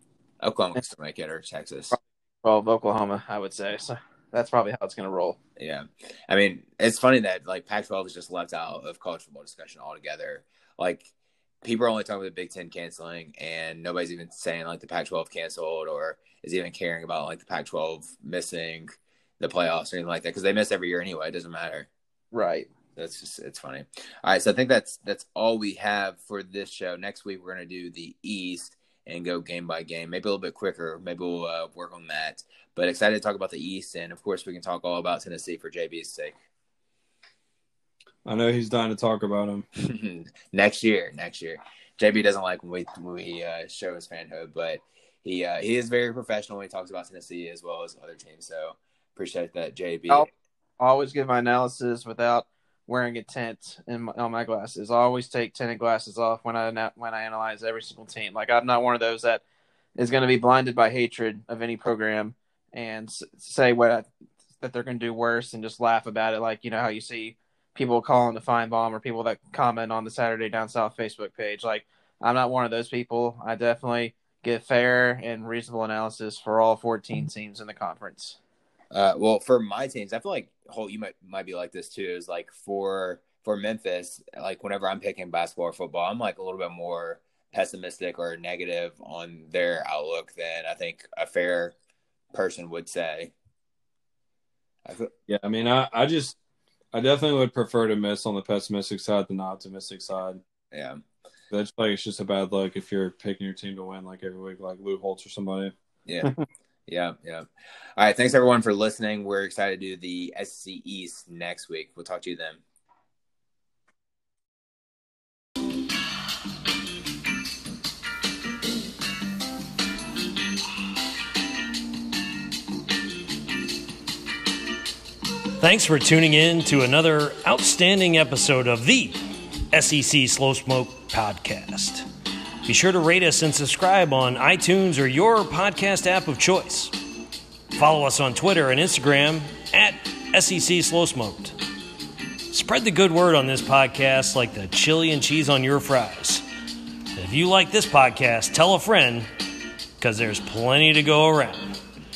Oklahoma to make it or Texas. Well, Oklahoma, I would say. So that's probably how it's going to roll. Yeah, I mean, it's funny that like Pac-12 is just left out of college football discussion altogether. Like people are only talking about the Big Ten canceling, and nobody's even saying like the Pac-12 canceled or is even caring about like the Pac-12 missing the playoffs or anything like that because they miss every year anyway. It doesn't matter. Right. That's just it's funny. All right, so I think that's that's all we have for this show. Next week we're gonna do the East and go game by game, maybe a little bit quicker. Maybe we'll uh, work on that. But excited to talk about the East, and of course, we can talk all about Tennessee for JB's sake. I know he's dying to talk about him next year. Next year, JB doesn't like when we when we uh, show his fanhood, but he uh, he is very professional when he talks about Tennessee as well as other teams. So appreciate that, JB. I'll always give my analysis without wearing a tint in my, on my glasses. I always take tinted glasses off when I when I analyze every single team. Like I'm not one of those that is going to be blinded by hatred of any program and say what that they're going to do worse and just laugh about it. Like you know how you see people calling the Finebaum or people that comment on the Saturday Down South Facebook page. Like I'm not one of those people. I definitely get fair and reasonable analysis for all 14 teams in the conference. Uh, well, for my teams, I feel like Holt, you might might be like this too. Is like for for Memphis, like whenever I'm picking basketball or football, I'm like a little bit more pessimistic or negative on their outlook than I think a fair person would say. I feel- yeah, I mean, I, I just, I definitely would prefer to miss on the pessimistic side than the optimistic side. Yeah. That's like, it's just a bad luck if you're picking your team to win like every week, like Lou Holtz or somebody. Yeah. Yeah, yeah. All right. Thanks everyone for listening. We're excited to do the SC East next week. We'll talk to you then. Thanks for tuning in to another outstanding episode of the SEC Slow Smoke Podcast. Be sure to rate us and subscribe on iTunes or your podcast app of choice. Follow us on Twitter and Instagram at SEC Slow Smoked. Spread the good word on this podcast like the chili and cheese on your fries. If you like this podcast, tell a friend because there's plenty to go around.